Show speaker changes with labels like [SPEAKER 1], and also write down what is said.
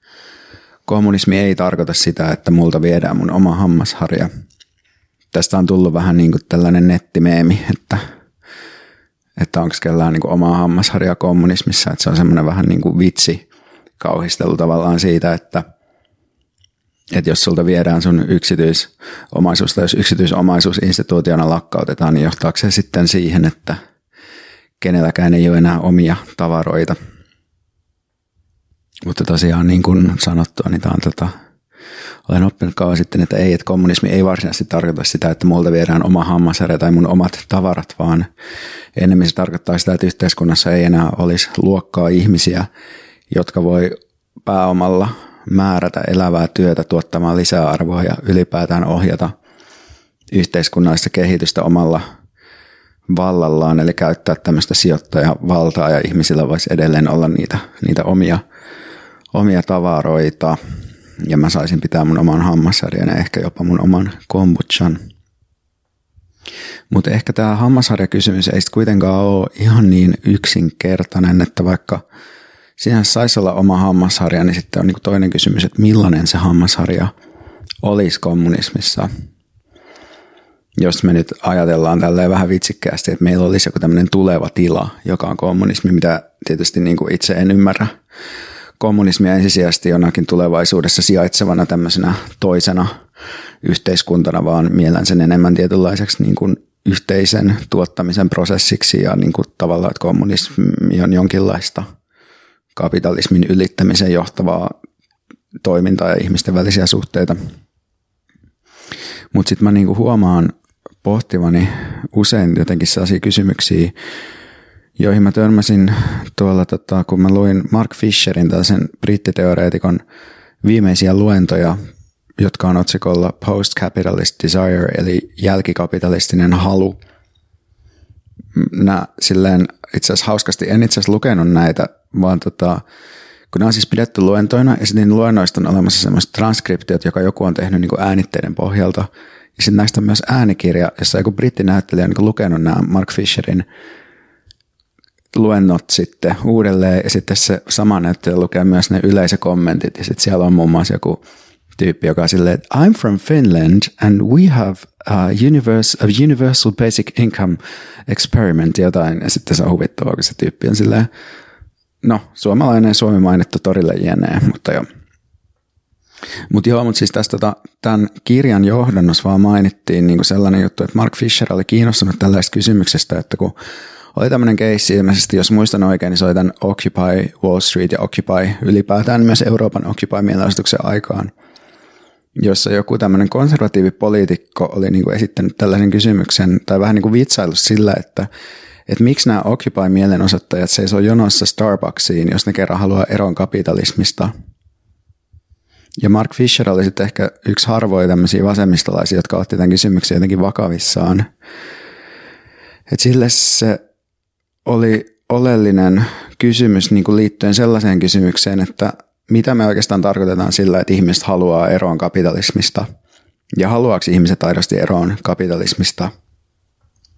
[SPEAKER 1] kommunismi ei tarkoita sitä, että multa viedään mun oma hammasharja. Tästä on tullut vähän niin kuin tällainen nettimeemi, että, että onko kellään niin kuin oma hammasharja kommunismissa, että se on semmoinen vähän niin kuin vitsi kauhistelu tavallaan siitä, että, että jos sulta viedään sun yksityisomaisuus tai jos yksityisomaisuus instituutiona lakkautetaan, niin johtaako se sitten siihen, että kenelläkään ei ole enää omia tavaroita – mutta tosiaan niin kuin sanottua, niin tämä on tota, olen oppinut kauan sitten, että ei, että kommunismi ei varsinaisesti tarkoita sitä, että multa viedään oma hammasärä tai mun omat tavarat, vaan enemmän se tarkoittaa sitä, että yhteiskunnassa ei enää olisi luokkaa ihmisiä, jotka voi pääomalla määrätä elävää työtä tuottamaan lisäarvoa ja ylipäätään ohjata yhteiskunnallista kehitystä omalla vallallaan, eli käyttää tämmöistä sijoittajavaltaa ja ihmisillä voisi edelleen olla niitä, niitä omia – omia tavaroita ja mä saisin pitää mun oman hammasharjan ja ehkä jopa mun oman kombuchan. Mutta ehkä tämä hammasharjakysymys ei kuitenkaan ole ihan niin yksinkertainen, että vaikka siinä saisi olla oma hammasharja, niin sitten on niinku toinen kysymys, että millainen se hammasharja olisi kommunismissa. Jos me nyt ajatellaan tälleen vähän vitsikkäästi, että meillä olisi joku tämmöinen tuleva tila, joka on kommunismi, mitä tietysti niinku itse en ymmärrä kommunismia ensisijaisesti jonakin tulevaisuudessa sijaitsevana tämmöisenä toisena yhteiskuntana, vaan miellän sen enemmän tietynlaiseksi niin kuin yhteisen tuottamisen prosessiksi ja niin kuin tavallaan, että kommunismi on jonkinlaista kapitalismin ylittämisen johtavaa toimintaa ja ihmisten välisiä suhteita. Mutta sitten mä niinku huomaan pohtivani usein jotenkin sellaisia kysymyksiä, joihin mä törmäsin tuolla, tota, kun mä luin Mark Fisherin, tällaisen brittiteoreetikon viimeisiä luentoja, jotka on otsikolla Post-Capitalist Desire, eli jälkikapitalistinen halu. Nää silleen itse asiassa hauskasti, en itse asiassa lukenut näitä, vaan tota, kun nämä on siis pidetty luentoina, ja sitten luennoista on olemassa semmoiset transkriptiot, joka joku on tehnyt niin kuin äänitteiden pohjalta, ja sitten näistä on myös äänikirja, jossa joku brittinäyttelijä on niin lukenut nämä Mark Fisherin luennot sitten uudelleen ja sitten se sama näyttelijä lukee myös ne yleisökommentit ja sitten siellä on muun muassa joku tyyppi, joka on silleen, että I'm from Finland and we have a, universe, a universal basic income experiment jotain ja sitten se on huvittavaa, kun se tyyppi on silleen, no suomalainen Suomi mainittu torille jänee, mutta joo. Mutta joo, mutta siis tästä tota, tämän kirjan johdannossa vaan mainittiin niin kuin sellainen juttu, että Mark Fisher oli kiinnostunut tällaista kysymyksestä, että kun oli tämmöinen keissi ilmeisesti, jos muistan oikein, niin tämän Occupy Wall Street ja Occupy ylipäätään myös Euroopan Occupy-mielenosoituksen aikaan, jossa joku tämmöinen konservatiivipoliitikko oli niin kuin esittänyt tällaisen kysymyksen tai vähän niin kuin vitsailu sillä, että että miksi nämä Occupy-mielenosoittajat seisoo jonossa Starbucksiin, jos ne kerran haluaa eron kapitalismista. Ja Mark Fisher oli sitten ehkä yksi harvoja tämmöisiä vasemmistolaisia, jotka otti tämän kysymyksen jotenkin vakavissaan. Et sille se oli oleellinen kysymys niin kuin liittyen sellaiseen kysymykseen, että mitä me oikeastaan tarkoitetaan sillä, että ihmiset haluaa eroon kapitalismista ja haluaako ihmiset aidosti eroon kapitalismista.